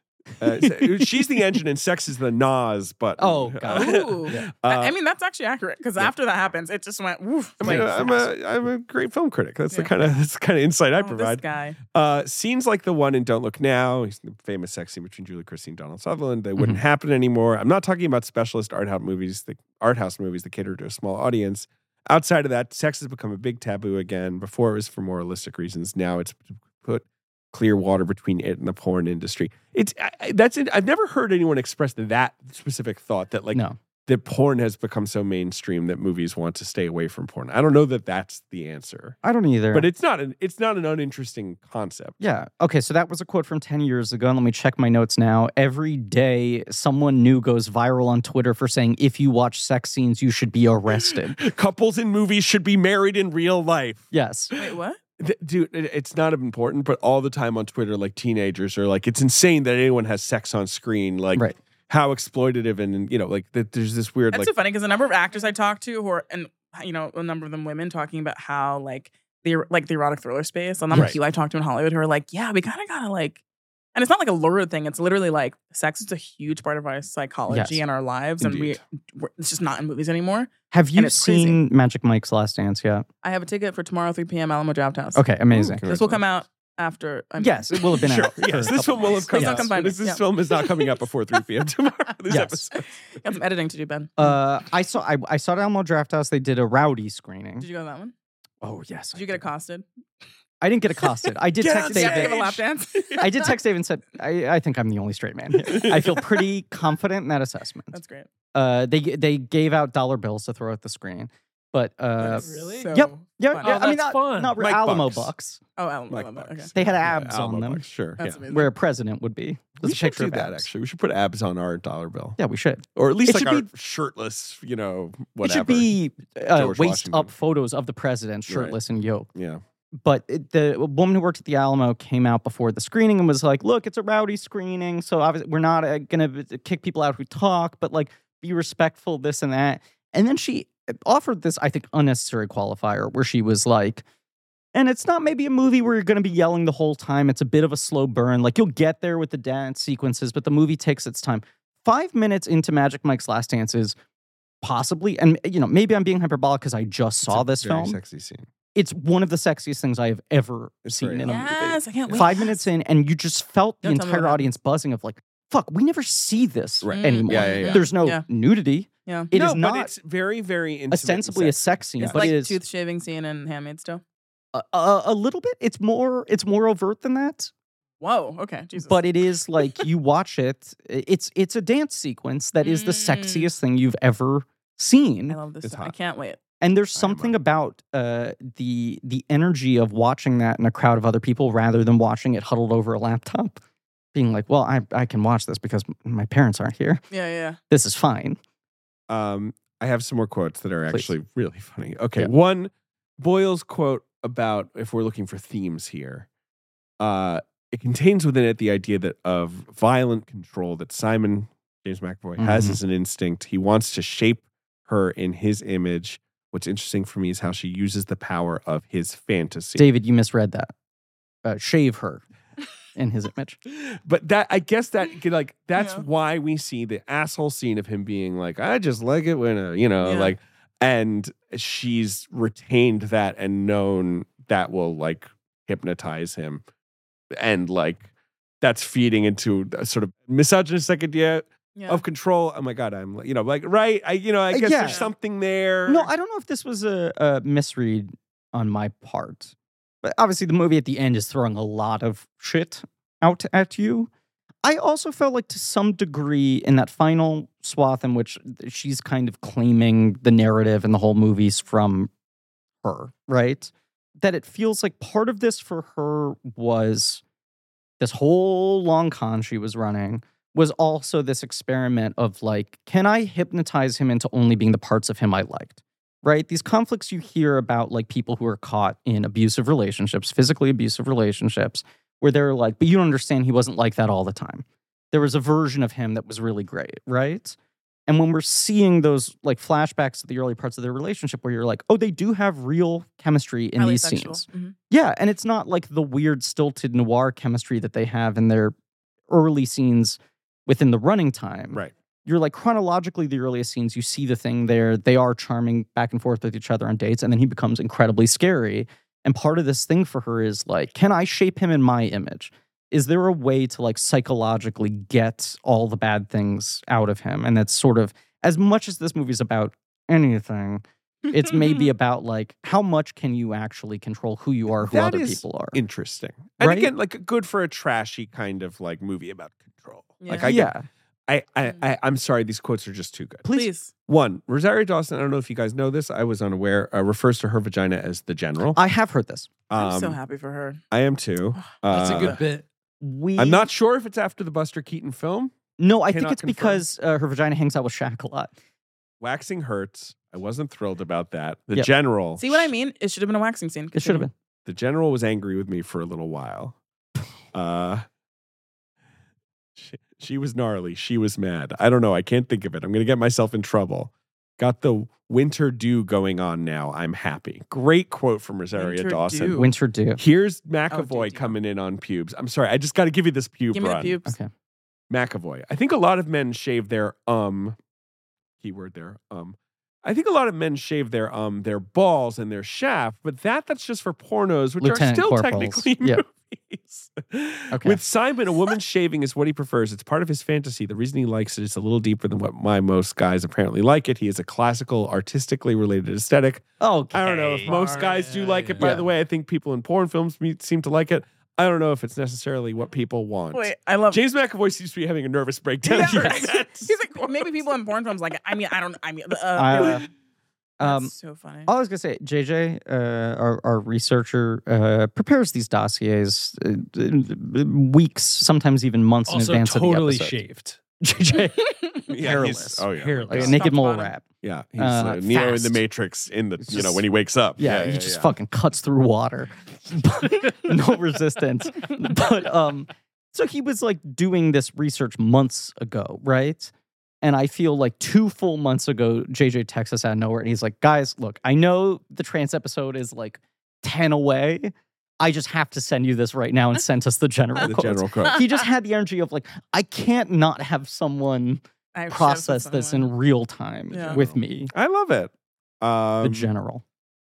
uh, so- she's the engine and sex is the nas button. Oh, got it. Ooh. Yeah. Uh, I, I mean, that's actually accurate because after that happens, it just went woof. I like, mean, I'm a I'm a great film critic. That's the Yeah. kind of that's the kind of insight I oh, This provide. guy. Uh, scenes like the one in Don't Look Now, he's the famous sex scene between Julie Christie and Donald Sutherland, they Mm-hmm. wouldn't happen anymore. I'm not talking about specialist art house movies, the art house movies that cater to a small audience. Outside of that, sex has become a big taboo again. Before it was for moralistic reasons. Now it's to put clear water between it and the porn industry. It's I, I- that's it. I've never heard anyone express that specific thought that like no. that porn has become so mainstream that movies want to stay away from porn. I don't know that that's the answer, I don't either. but it's not an it's not an uninteresting concept. yeah. Okay, so that was a quote from 10 years ago. And let me check my notes now. Every day, someone new goes viral on Twitter for saying, if you watch sex scenes, you should be arrested. Couples in movies should be married in real life. yes. Wait, what? Th- Dude, it- it's not important, but all the time on Twitter, like teenagers are like, it's insane that anyone has sex on screen. Like, Right. how exploitative and, you know, like, that there's this weird, That's like, so funny because a number of actors I talked to who are, and you know, a number of them women talking about how like the er, like the erotic thriller space. A number Right. of people I talked to in Hollywood who are like, yeah, we kind of gotta like, and it's not like a lurid thing. It's literally like sex is a huge part of our psychology Yes. and our lives, Indeed. and we we're, it's just not in movies anymore. Have you it's crazy. seen Magic Mike's Last Dance yet? I have a ticket for tomorrow 3 p.m. Alamo Draft House. Okay, amazing. this will come out after. I'm Yes, it will have been sure. out. for Yes, a this couple one will have months. come Please don't out. come by me. This, this Yeah. film is not coming out before 3 p.m. tomorrow. This Yes. episode. got some editing to do, Ben. Uh, I saw I, I saw it at Alamo Draft House. They did a rowdy screening. Did you go to that one? oh yes. Did you get accosted? I didn't get accosted. I did Get text on Did you have to David. give a lap dance? I did text Dave and said, I, I think I'm the only straight man here. I feel pretty confident in that assessment. That's great. Uh, they they gave out dollar bills to throw at the screen. But uh, That's Really? so Yep. yeah, funny. yeah, Oh, I mean, that's not, fun. not Mike Alamo Bucks. bucks. Oh, Alamo. Like Alamo, bucks. Okay. They had Yeah, abs on Alamo them, bucks, Sure. That's yeah. amazing. where a president would be. There's We a should picture do of that abs. actually. We should put abs on our dollar bill. Yeah, we should. Or at least It like should our be- shirtless, you know, whatever. It should be uh, George waist Washington. up photos of the president You're right. shirtless and yoked. Yeah. But it, the woman who worked at the Alamo came out before the screening and was like, "Look, it's a rowdy screening, so obviously we're not uh, going to kick people out who talk, but like be respectful, this and that." And then she uh, offered this, I think, unnecessary qualifier where she was like, "And it's not maybe a movie where you're going to be yelling the whole time. It's a bit of a slow burn. Like you'll get there with the dance sequences, but the movie takes its time." Five minutes into Magic Mike's Last Dance is possibly, and you know, maybe I'm being hyperbolic because I just saw It's this a very film Sexy scene. it's one of the sexiest things I have ever It's seen very in a movie. Yes, I can't wait. Five minutes in, and you just felt the Don't tell me what entire happened. audience buzzing of like, "Fuck, we never see this Right. anymore." Yeah, yeah, yeah. There's no Mm, Yeah. nudity. Yeah. It is no, but not it's very, very intimate and ostensibly a sexy. sex scene, It's but like it is tooth shaving scene in Handmaid's Tale. a, a, a little bit. It's more. It's more overt than that. Whoa. Okay. Jesus. But it is like you watch it. i- It's it's a dance sequence that is the Mm. sexiest thing you've ever seen. I love this. It's stuff. I hot. can't wait. And there's I am something a- about uh, the the energy of watching that in a crowd of other people rather than watching it huddled over a laptop, being like, "Well, I I can watch this because m- my parents aren't here. Yeah, yeah. This is fine." Um, I have some more quotes that are Please. actually really funny. Okay, Yeah. one Boyle's quote about if we're looking for themes here, uh, it contains within it the idea that of violent control that Simon James McAvoy has Mhm. as an instinct. He wants to shape her in his image. What's interesting for me is how she uses the power of his fantasy. David, you misread that. Uh, shave her in his image. But that I guess that could, like that's Yeah. why we see the asshole scene of him being like, I just like it when uh, you know, Yeah. like and she's retained that and known that will like hypnotize him. And like that's feeding into a sort of misogynistic idea Yeah. of control. Oh my god, I'm like, you know, like right, I you know, I Uh, guess yeah. there's something there. No, I don't know if this was a, a misread on my part, but obviously the movie at the end is throwing a lot of shit out at you. I also felt like to some degree in that final swath in which she's kind of claiming the narrative and the whole movie's from her, right? That it feels like part of this for her was this whole long con she was running was also this experiment of like, can I hypnotize him into only being the parts of him I liked? Right? These conflicts you hear about like people who are caught in abusive relationships, physically abusive relationships, where they're like, but you don't understand he wasn't like that all the time. There was a version of him that was really great, right? And when we're seeing those like flashbacks to the early parts of their relationship where you're like, oh, they do have real chemistry in Highly these sexual. scenes. Mhm. Yeah, and it's not like the weird stilted noir chemistry that they have in their early scenes within the running time. Right. You're like chronologically the earliest scenes, you see the thing there, they are charming back and forth with each other on dates, and then he becomes incredibly scary. And part of this thing for her is like, can I shape him in my image? Is there a way to like psychologically get all the bad things out of him? And that's sort of as much as this movie's about anything, it's maybe about like how much can you actually control who you are, who That other is people are. Interesting. And Right? again, like good for a trashy kind of like movie about control. Like Yeah. I get yeah, I, I, Mm. I, I'm sorry, these quotes are just too good. please. Please. One, Rosario Dawson, I don't know if you guys know this, I was unaware, uh, refers to her vagina as the general. I have heard this. I'm so Um, happy for her. I am too. That's Uh, a good bit. We I'm E. not sure if it's after the Buster Keaton film. No, I think cannot it's confirm. because uh, her vagina hangs out with Shaq a lot. Waxing hurts. I wasn't thrilled about that. The Yep. general. See what I mean? It should have been a waxing scene. It should have been. The general was angry with me for a little while. Uh, she, she was gnarly. She was mad. I don't know. I can't think of it. I'm going to get myself in trouble. Got the winter dew going on now. I'm happy. Great quote from Rosaria Winter Dawson. dew. Winter Dew. Here's Oh, McAvoy dude, yeah. coming in on pubes. I'm sorry, I just got to give you this pube Give me the run. pubes. Okay. McAvoy. I think a lot of men shave their um, keyword there um. I think a lot of men shave their um their balls and their shaft, but that that's just for pornos, which Lieutenant are still corporals. technically Yeah. movies. Okay. With Simon, a woman shaving is what he prefers. It's part of his fantasy. The reason he likes it is a little deeper than what my most guys apparently like it. He is a classical, artistically related aesthetic. Okay. I don't know if Okay. most guys do like it. By Yeah. the way, I think people in porn films me- seem to like it. I don't know if it's necessarily what people want. Wait, I Um, love James McAvoy seems to be having a nervous breakdown. Yeah, during right. that. He's like, maybe people in porn films like it. I mean, I don't. I mean, uh, Uh, That's Um, so funny. all I was gonna say, JJ, uh, our our researcher, uh, prepares these dossiers uh, d- d- weeks, sometimes even months in Also, advance totally of the episode. shaved. JJ, Yeah, he's- Hairless. oh yeah, Hairless. like a Top naked to mole bottom. rat. yeah. He's Uh, uh, Neo in the fast. Matrix. In the It's you know just- when he wakes up. Yeah, he just yeah. fucking cuts through water, no resistance. But um, so he was like doing this research months ago, right? And I feel like two full months ago, JJ texts us out of nowhere, and he's like, "Guys, look, I know the trans episode is like ten away. I just have to send you this right now." And sent us the general. the codes. general code. He just had the energy of like, I can't not have someone I have to share process with this someone. in real time Yeah. with me. I love it. Um, The general.